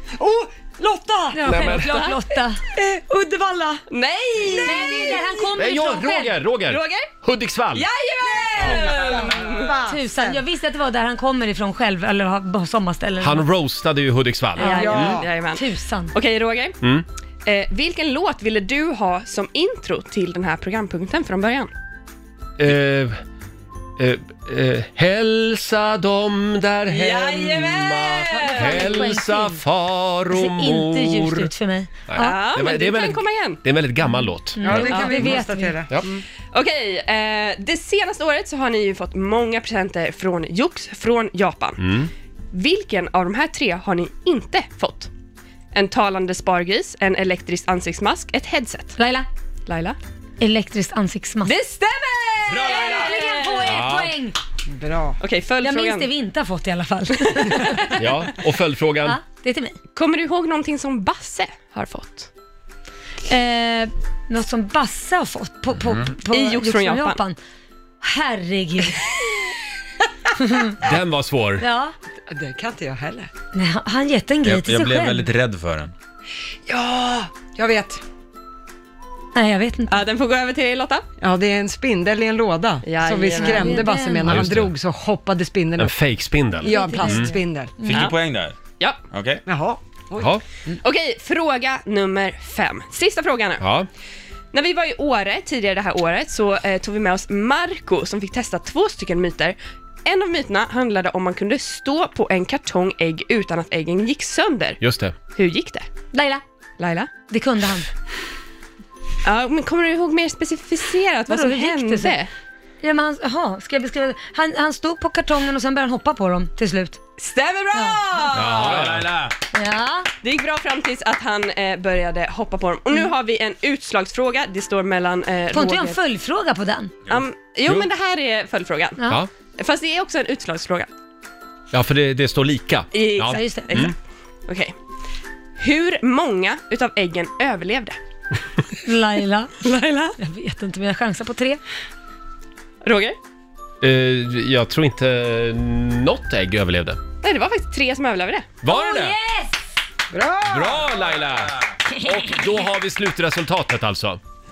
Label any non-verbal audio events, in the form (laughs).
Oh, Lotta! Ja, självklart Lotta. Eh, Uddevalla. Nej! Nej, det är där han kommer Nej, Eh, ja, ifrån själv. Roger, Roger! Roger? Hudiksvall! Jajamän! Tusan, jag visste att det var där han kommer ifrån själv, eller har sommarställe. eller Han roastade ju Hudiksvall. något. ja. Ja. Jajamän. Tusan. Okej Roger. Eh, vilken låt ville du ha som intro till den här programpunkten från början? Eh, eh, eh, hälsa dem där hemma. Hälsa far Det och ser inte ljust mor. ut för mig. Ja. Ja, Det var- men det är du kan väldigt- komma igen. Det är en väldigt gammal låt. Ja, det kan Ja, vi det vet konstatera. Ja. Okej, eh, det senaste året så har ni ju fått många presenter från Jox från Japan. Vilken av de här tre har ni inte fått? en talande spargris, en elektrisk ansiktsmask, ett headset. Laila, Laila? elektriskt ansiktsmask. Det stämmer! Bra Laila! Äntligen får jag ett poäng! Bra. Okej, Jag minns följdfrågan. det vi inte har fått i alla fall. Mm. Ja, och följdfrågan. ja, det är till mig. Kommer du ihåg någonting som Basse har fått? Eh, något som Basse har fått på, på, på I Jox från Japan. Herregud. Den var svår. Ja. Det kan inte jag heller. Nej, han gett en grej Jag, till jag sig blev själv. väldigt rädd för den. Ja, jag vet. Nej, jag vet inte. Ja, den får gå över till dig Lotta. Ja, det är en spindel i en låda som vi Jajamän. Det är skrämde Basse den. med. När Ja, han just det. drog så hoppade spindeln En upp. fejkspindel. Ja, en plastspindel. Fick du poäng där? Ja. Okej. Jaha. Oj. Ja, Okej, fråga nummer fem. Sista frågan nu. ja. När vi var i Åre tidigare det här året så eh, tog vi med oss Marco som fick testa två stycken myter. En av myterna handlade om man kunde stå på en kartong ägg utan att äggen gick sönder. just det. Hur gick det? Laila, Laila? det kunde han. Ja, men kommer du ihåg mer specificerat vad Vadå, som hur gick det hände? sen? Ja, men han, aha, ska jag beskriva? det? Han, han stod på kartongen och sen började han hoppa på dem till slut. Stämmer bra! Bra Laila! Ja. Det gick bra fram tills att han eh, började hoppa på dem. Och nu har vi en utslagsfråga. Det står mellan eh, Mm. Får inte jag en Roger- följdfråga på den? Am- jo, men det här är följdfrågan. Ja. Ja, Fast det är också en utslagsfråga. ja för det, det står lika. Exakt. Ja, just det. Exakt. Okej. Hur många utav äggen överlevde? Laila. Laila? Jag vet inte, men jag chansar på tre. Roger? Eh, jag tror inte något ägg överlevde. Nej, det var faktiskt tre som överlevde. Var det det? Oh, Yes! Bra Laila! (laughs) Och då har vi slutresultatet alltså.